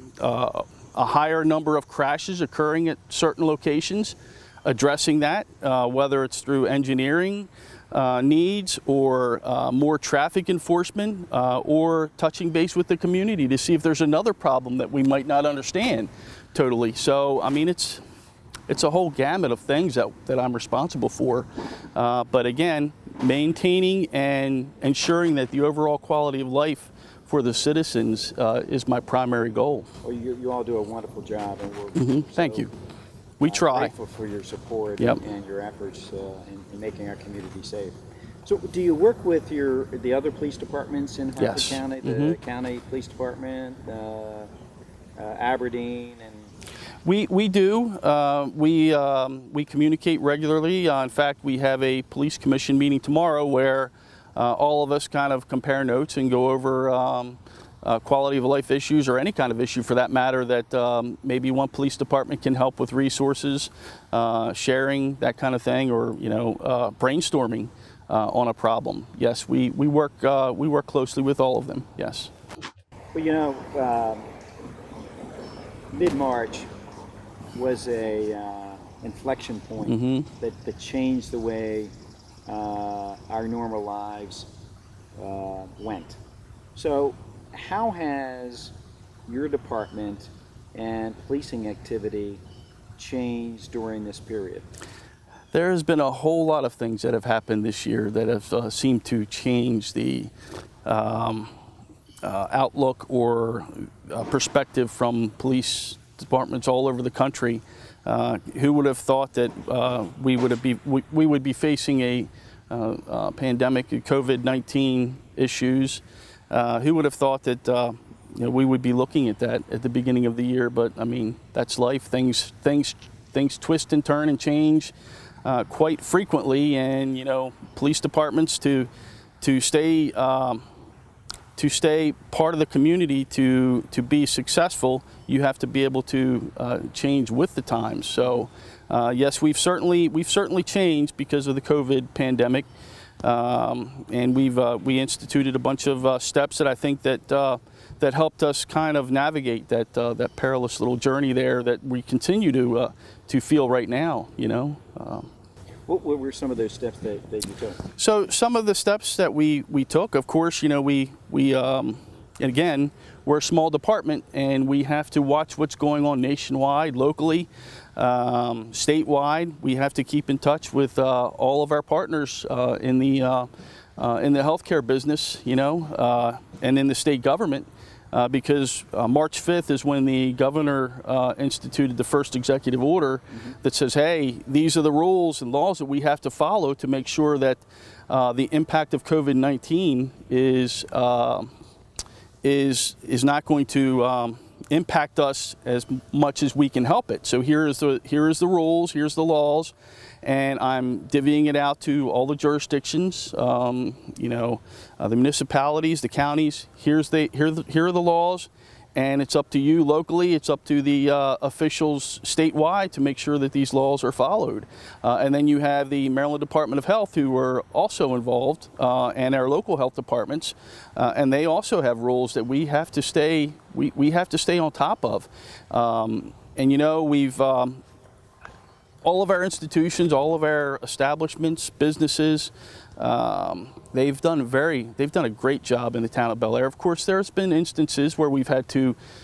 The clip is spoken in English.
uh a higher number of crashes occurring at certain locations, addressing that, uh, whether it's through engineering, uh, needs or uh, more traffic enforcement uh, or touching base with the community to see if there's another problem that we might not understand totally. So, I mean, it's it's a whole gamut of things that, that I'm responsible for. Uh, but again, maintaining and ensuring that the overall quality of life for the citizens uh, is my primary goal. Well, you, you all do a wonderful job. Mm -hmm. so Thank you. We try. grateful for your support yep. and, and, your efforts uh, in, in, making our community safe. So, do you work with your the other police departments in Harford yes. County, the mm -hmm. county police department, uh, uh, Aberdeen, and we we do. Uh, we um, we communicate regularly. Uh, in fact, we have a police commission meeting tomorrow where uh, all of us kind of compare notes and go over. Um, uh, quality of life issues or any kind of issue for that matter that um, maybe one police department can help with resources, uh, sharing, that kind of thing, or you know, uh, brainstorming uh, on a problem. Yes, we, we, work, uh, we work closely with all of them, yes. Well, you know, um, mid-March was a uh, inflection point Mm-hmm. that, that changed the way uh, our normal lives uh, went. So, how has your department and policing activity changed during this period? There has been a whole lot of things that have happened this year that have uh, seemed to change the um, uh, outlook or uh, perspective from police departments all over the country. Uh, who would have thought that uh, we would have be we, we would be facing a uh, pandemic, COVID-19 issues? Uh, who would have thought that uh, you know, we would be looking at that at the beginning of the year? But I mean, that's life. Things things things twist and turn and change uh, quite frequently, and you know, police departments to to stay um, to stay part of the community to to be successful, you have to be able to uh, change with the times. So, uh, yes, we've certainly we've certainly changed because of the COVID pandemic, um, and we've uh, we instituted a bunch of uh, steps that I think that. Uh, that helped us kind of navigate that uh, that perilous little journey there that we continue to uh, to feel right now. You know, um, What, what were some of those steps that, that you took? so some of the steps that we we took, of course, you know, we we um, and again, we're a small department, and we have to watch what's going on nationwide, locally, um, statewide. We have to keep in touch with uh, all of our partners uh, in the uh, uh, in the healthcare business, you know, uh, and in the state government. Uh, because uh, March 5th is when the governor uh, instituted the first executive order that says, hey, these are the rules and laws that we have to follow to make sure that uh, the impact of COVID 19 is, uh, is, is not going to um, impact us as much as we can help it. So here is the, here is the rules, here's the laws, and I'm divvying it out to all the jurisdictions, um, you know, uh, the municipalities, the counties. Here's the, here, the, here are the laws, and it's up to you locally, it's up to the uh, officials statewide to make sure that these laws are followed. Uh, and then you have the Maryland Department of Health who are also involved, uh, and our local health departments, uh, and they also have rules that we have to stay, we, we have to stay on top of. Um, and you know, we've, um, all of our institutions, all of our establishments, businesses, um, they've done very, they've done a great job in the town of Bel Air. Of course, there's been instances where we've had to